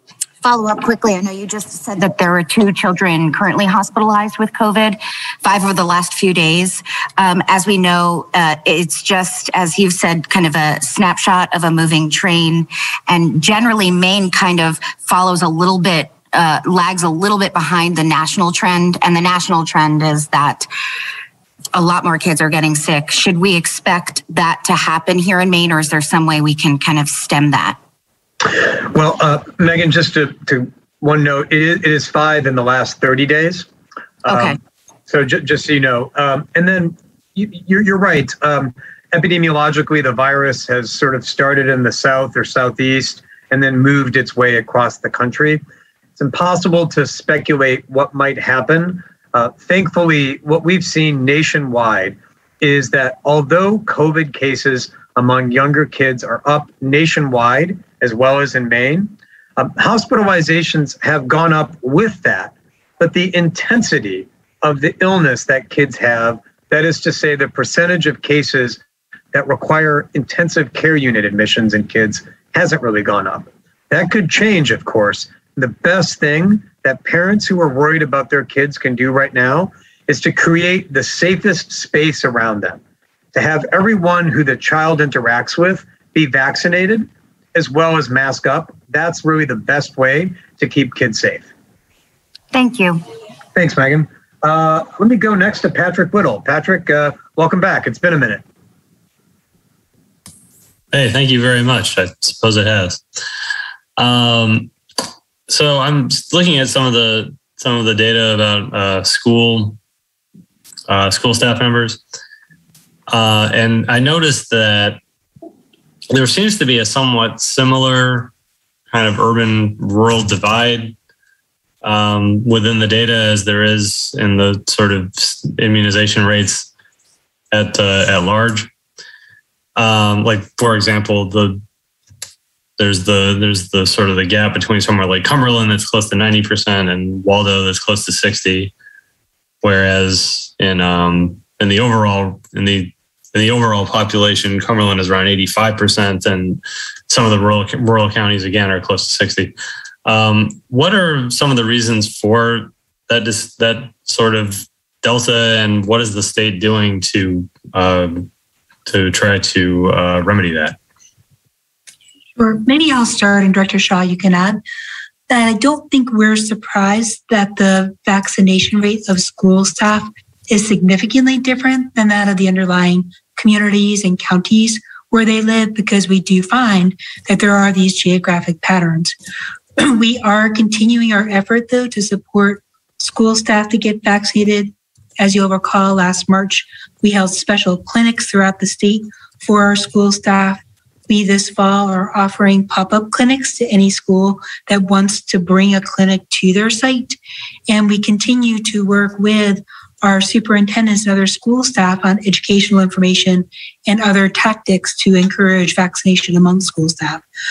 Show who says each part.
Speaker 1: follow up quickly, I know you just said that there are two children currently hospitalized with COVID, five over the last few days. Um, as we know, uh, it's just, as you've said, kind of a snapshot of a moving train. And generally, Maine kind of follows a little bit uh, lags a little bit behind the national trend, and the national trend is that a lot more kids are getting sick. Should we expect that to happen here in Maine, or is there some way we can kind of stem that?
Speaker 2: Well, uh, Megan, just to, to one note, it is, it is five in the last 30 days.
Speaker 1: Okay.
Speaker 2: Um, so j- just so you know, um, and then you, you're, you're right. Um, epidemiologically, the virus has sort of started in the south or southeast and then moved its way across the country. It's impossible to speculate what might happen. Uh, thankfully, what we've seen nationwide is that although COVID cases among younger kids are up nationwide as well as in Maine, um, hospitalizations have gone up with that. But the intensity of the illness that kids have, that is to say, the percentage of cases that require intensive care unit admissions in kids, hasn't really gone up. That could change, of course. The best thing that parents who are worried about their kids can do right now is to create the safest space around them, to have everyone who the child interacts with be vaccinated as well as mask up. That's really the best way to keep kids safe.
Speaker 1: Thank you.
Speaker 2: Thanks, Megan. Uh, let me go next to Patrick Whittle. Patrick, uh, welcome back. It's been a minute.
Speaker 3: Hey, thank you very much. I suppose it has. Um, so I'm looking at some of the some of the data about uh, school uh, school staff members, uh, and I noticed that there seems to be a somewhat similar kind of urban rural divide um, within the data as there is in the sort of immunization rates at uh, at large. Um, like for example, the there's the there's the sort of the gap between somewhere like Cumberland that's close to ninety percent and Waldo that's close to sixty, whereas in um, in the overall in the in the overall population, Cumberland is around eighty five percent, and some of the rural rural counties again are close to sixty. Um, what are some of the reasons for that dis- that sort of delta, and what is the state doing to um, to try to uh, remedy that?
Speaker 4: Sure. Maybe I'll start, and Director Shah, you can add that I don't think we're surprised that the vaccination rate of school staff is significantly different than that of the underlying communities and counties where they live because we do find that there are these geographic patterns. we are continuing our effort, though, to support school staff to get vaccinated. As you'll recall, last March, we held special clinics throughout the state for our school staff. We this fall are offering pop up clinics to any school that wants to bring a clinic to their site. And we continue to work with our superintendents and other school staff on educational information and other tactics to encourage vaccination among school staff.